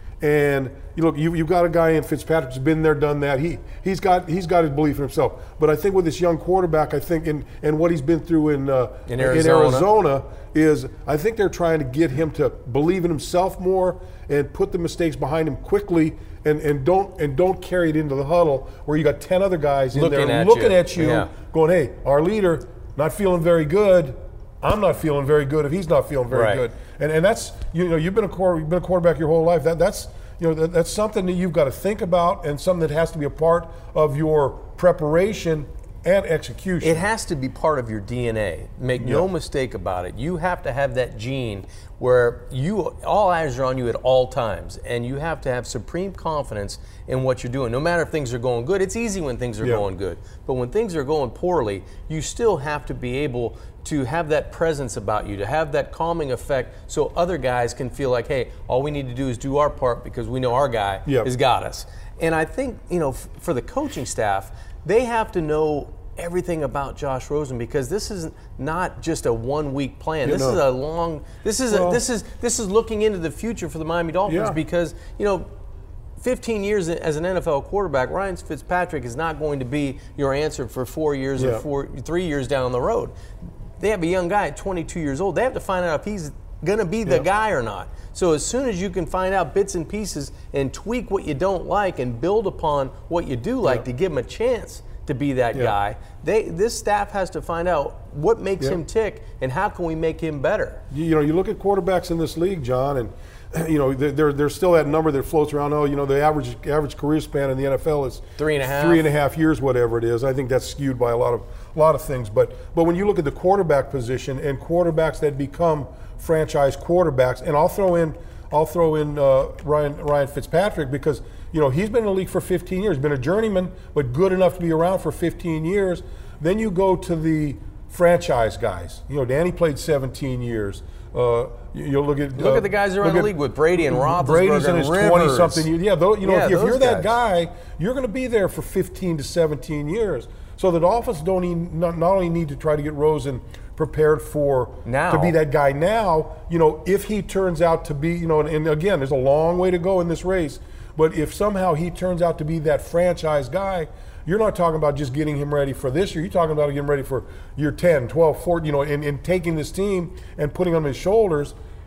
And you look, you, you've got a guy in Fitzpatrick who's been there, done that. He he's got he's got his belief in himself. But I think with this young quarterback, I think in and what he's been through in uh, In Arizona. Arizona is I think they're trying to get him to believe in himself more and put the mistakes behind him quickly and, and don't and don't carry it into the huddle where you got ten other guys in Looking there at looking you. at you, Yeah. going, "Hey, our leader not feeling very good. I'm not feeling very good if he's not feeling very Right. good." And and that's you know you've been a quarter, you've been a quarterback your whole life. That that's you know that, that's something that you've got to think about and something that has to be a part of your preparation and execution. It has to be part of your DNA. Make no mistake about it. You have to have that gene where you all eyes are on you at all times, and you have to have supreme confidence in what you're doing. No matter if things are going good, it's easy when things are going good. But when things are going poorly, you still have to be able to have that presence about you, to have that calming effect, so other guys can feel like, hey, all we need to do is do our part because we know our guy Yep. has got us. And I think you know, f- for the coaching staff, they have to know everything about Josh Rosen because this is not just a one week plan. Yeah, this no. is a long. This is Well- a, this is this is looking into the future for the Miami Dolphins Yeah. because you know. 15 years as an NFL quarterback, Ryan Fitzpatrick is not going to be your answer for four years Yeah. or four, three years down the road. They have a young guy at 22 years old. They have to find out if he's going to be the Yeah. guy or not. So as soon as you can find out bits and pieces and tweak what you don't like and build upon what you do like Yeah. to give him a chance to be that Yeah. guy, they this staff has to find out what makes him tick and how can we make him better. you, you know, you look at quarterbacks in this league, John, and you know, there- there's still that number that floats around. Oh, you know, the average average career span in the NFL is Three and a half. three and a half years, whatever it is. I think that's skewed by a lot of a lot of things. But but when you look at the quarterback position and quarterbacks that become franchise quarterbacks, and I'll throw in I'll throw in uh, Ryan Ryan Fitzpatrick because you know he's been in the league for 15 years, been a journeyman, but good enough to be around for 15 years. Then you go to the franchise guys. You know, Danny played 17 years. Uh, you, look at Look uh, at the guys around look the league with Brady and Roethlisberger Brady's in and his 20 something. Yeah, though, you know, Yeah, if, if you're that guy, you're going to be there for 15 to 17 years. So the Dolphins don't even, not, not only need to try to get Rosen prepared for Now. to be that guy now. You know, if he turns out to be, you know, and, and again, there's a long way to go in this race. But if somehow he turns out to be that franchise guy, you're not talking about just getting him ready for this year. You're talking about getting ready for year 10, 12, 14, you know, and, and taking this team and putting on his shoulders.